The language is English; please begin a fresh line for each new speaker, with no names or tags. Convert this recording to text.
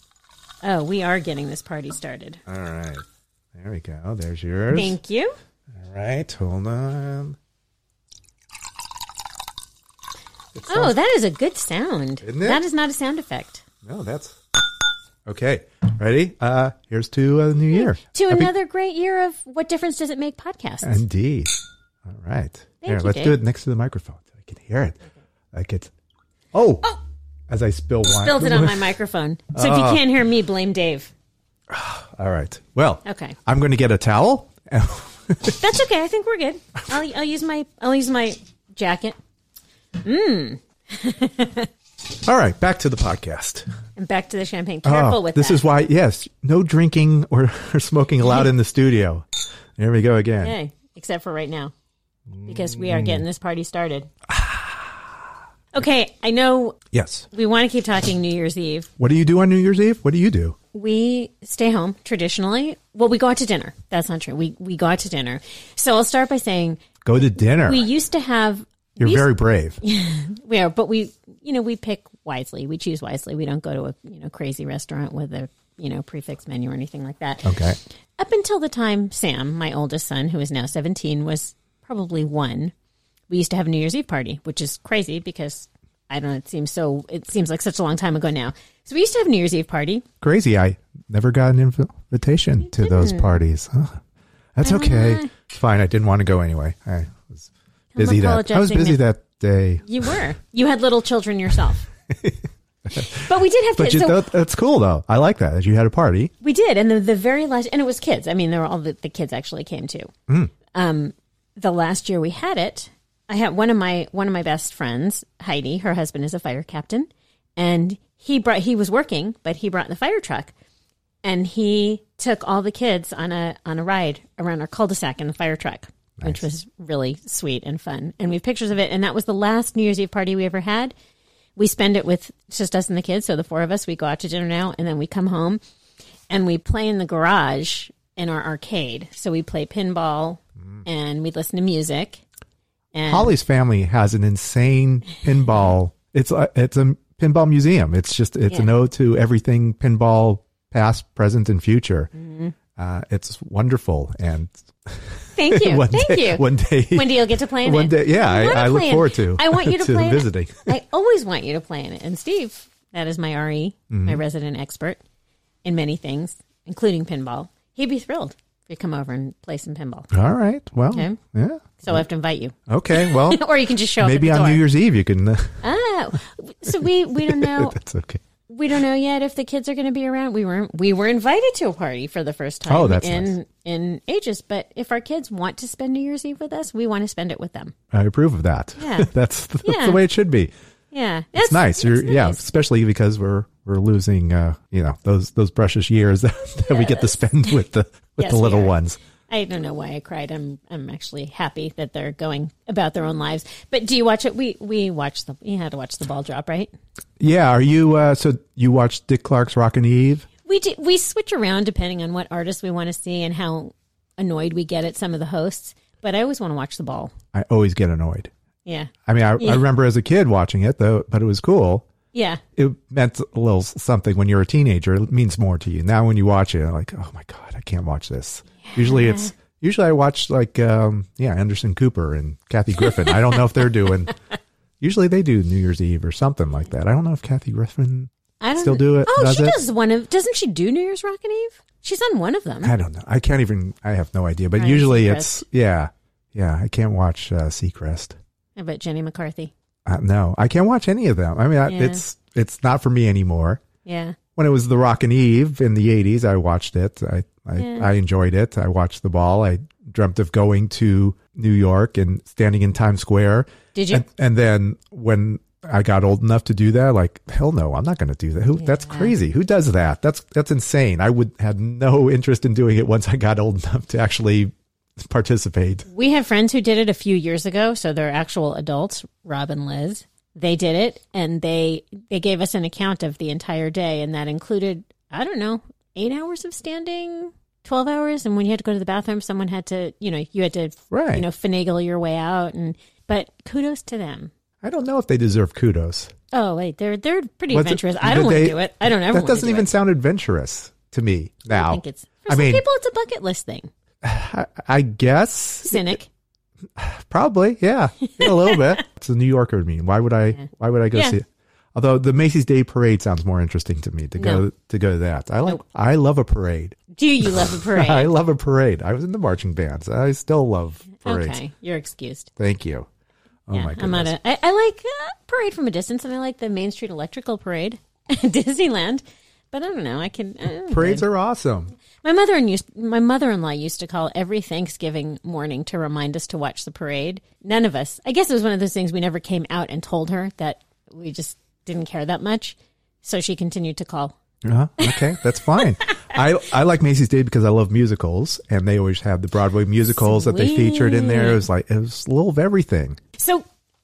Oh, we are getting this party started.
all right. There we go. There's yours.
Thank you.
All right. Hold on.
Oh, that is a good sound.
Isn't it?
That is not a sound effect.
No, that's okay. Ready? Uh, here's to a new year.
Mm-hmm. To
Happy-
another great year of what difference does it make podcasts?
Indeed. All right. Here,
you,
let's
Dave.
do it next to the microphone. so I can hear it. Like it's. Oh. As I spill wine.
Spilled it on my microphone. So
Oh.
if you can't hear me, blame Dave.
All right. Well.
Okay.
I'm going to get a towel.
That's okay. I think we're good. I'll, I'll use my I'll use my jacket.
All right. Back to the podcast.
And back to the champagne. Careful
Oh,
with
this
that.
is why. Yes. No drinking or, or smoking allowed in the studio. There we go again.
Okay, except for right now, because we are getting this party started. Okay, I know
Yes.
we want to keep talking New Year's Eve.
What do you do on New Year's Eve? What do you do?
We stay home traditionally. Well, we go out to dinner. That's not true. We we go out to dinner. So I'll start by saying
Go to dinner.
we used to have.
You're
we used-
very brave.
we are, but we you know we pick wisely. We choose wisely. We don't go to a you know crazy restaurant with a you know prefix menu or anything like that.
Okay.
up until the time Sam, my oldest son, who is now 17, was probably one, we used to have a New Year's Eve party, which is crazy because I don't know, it seems so, it seems like such a long time ago now. So we used to have a New Year's Eve party.
crazy. I never got an inv- invitation to those parties. Huh. That's okay. It's fine. I didn't want to go anyway. I was busy that I was
apologizing
busy that day.
You were. You had little children yourself. but we did have
But
kids.
you,
so
that, that's cool though. I like that. that You had a party.
we did. And the, the very last, and it was kids. I mean, there were all the, the kids actually came too. Um, the last year we had it, I had one of my, one of my best friends, Heidi, her husband is a fire captain and he brought, he was working, but he brought the fire truck and he took all the kids on a, on a ride around our cul-de-sac in the fire truck. Which was really sweet and fun. And we have pictures of it. And that was the last New Year's Eve party we ever had. we spend it with it's just us and the kids. So the four of us, we go out to dinner now, and then we come home and we play in the garage in our arcade. So we play pinball
Mm.
and we listen to music. And
Holly's family has an insane pinball. It's a, it's a pinball museum. It's just it's an ode to everything pinball, past, present, and future.
Mm-hmm.
Uh, it's wonderful, and
thank you,
one
thank
day,
you.
one day,
Wendy, you'll get to play in
one
it.
day- yeah, I-
wanna
I look
play in-
forward to-
I want you to,
to
play in it.
visiting.
I always want you to play in it. And Steve, that is my RE, my
Mm-hmm.
resident expert in many things, including pinball. He'd be thrilled if you come over and play some pinball.
all right, well,
Okay.
yeah,
So I have to invite you,
okay, well,
or you can just show up.
maybe
at the
on
door.
New Year's Eve you can.
Oh, so we we don't know
that's okay.
we don't know yet if the kids are going to be around. We were we were invited to a party for the first time
Oh, that's
in
nice.
in ages. But if our kids want to spend New Year's Eve with us, we want to spend it with them.
I approve of that.
Yeah.
that's that's
Yeah.
the way it should be.
Yeah,
It's nice. You're, Yeah,
nice.
especially because we're we're losing, uh, you know, those those precious years that, that we get to spend with the with
Yes,
the
we
little
are.
ones.
I don't know why I cried. I'm I'm actually happy that they're going about their own lives. But do you watch it? We we watched the you had to watch the ball drop, right?
Yeah, are you? Uh, so you watched Dick Clark's Rockin' Eve?
We do, we switch around depending on what artists we want to see and how annoyed we get at some of the hosts. But I always want to watch the ball.
I always get annoyed.
Yeah,
I mean, I,
Yeah.
I remember as a kid watching it though, but it was cool.
yeah.
It meant a little something when you're a teenager. It means more to you now. When you watch it, you're like, oh my god, I can't watch this. Usually, it's usually I watch like um, yeah, Anderson Cooper and Kathy Griffin. I don't know if they're doing. Usually they do New Year's Eve or something like that. I don't know if Kathy Griffin.
I don't
Still do it?
Oh,
Does
she
it?
does one of. Doesn't she do New Year's Rockin' Eve? She's on one of them.
I don't know. I can't even. I have no idea. But
Ryan
usually it's yeah, yeah. I can't watch uh, Seacrest.
I bet Jenny McCarthy.
Uh, no, I can't watch any of them. I mean, I,
Yeah.
it's it's not for me anymore.
Yeah,
When it was The Rock and Eve in the '80s, I watched it. I I,
Yeah.
I enjoyed it. I watched the ball. I dreamt of going to New York and standing in Times Square.
Did you?
And, and then when I got old enough to do that, like hell no, I'm not going to do that. Who, That's crazy. Who does that? That's that's insane. I would had no interest in doing it once I got old enough to actually participate.
we have friends who did it a few years ago, so they're actual adults. Rob and Liz, they did it, and they they gave us an account of the entire day, and that included I don't know eight hours of standing, twelve hours, and when you had to go to the bathroom, someone had to you know you had to
Right.
you know finagle your way out, and but kudos to them.
I don't know if they deserve kudos.
Oh wait, they're they're pretty
Was it-
adventurous. I
did
don't want to
they-
do it. I don't ever.
that
wanna
doesn't
do
even
it.
sound adventurous to me now.
I think it's for
I
some
mean-
people it's a bucket list thing.
I guess
Cynic.
probably, yeah, a little bit. It's a New Yorker to me. Why would I? Why would I go
Yeah.
see it? Although the Macy's Day Parade sounds more interesting to me to go
No. Oh.
to go to that. I like. I love a parade.
Do you love a parade?
I love a parade. I was in the marching bands. I still love parades.
okay, you're excused.
Thank you. Oh
yeah,
my
I'm not
goodness.
a. I, I like uh, parade from a distance, and I like the Main Street Electrical Parade at Disneyland. But I don't know. I can I
Parades are awesome.
My mother and used, my mother-in-law used to call every Thanksgiving morning to remind us to watch the parade. None of us. I guess it was one of those things we never came out and told her that we just didn't care that much. So she continued to call.
Uh-huh. Okay, that's fine. I, I like Macy's Day because I love musicals, and they always have the Broadway musicals that they featured in there. It was like it was a little of everything.
So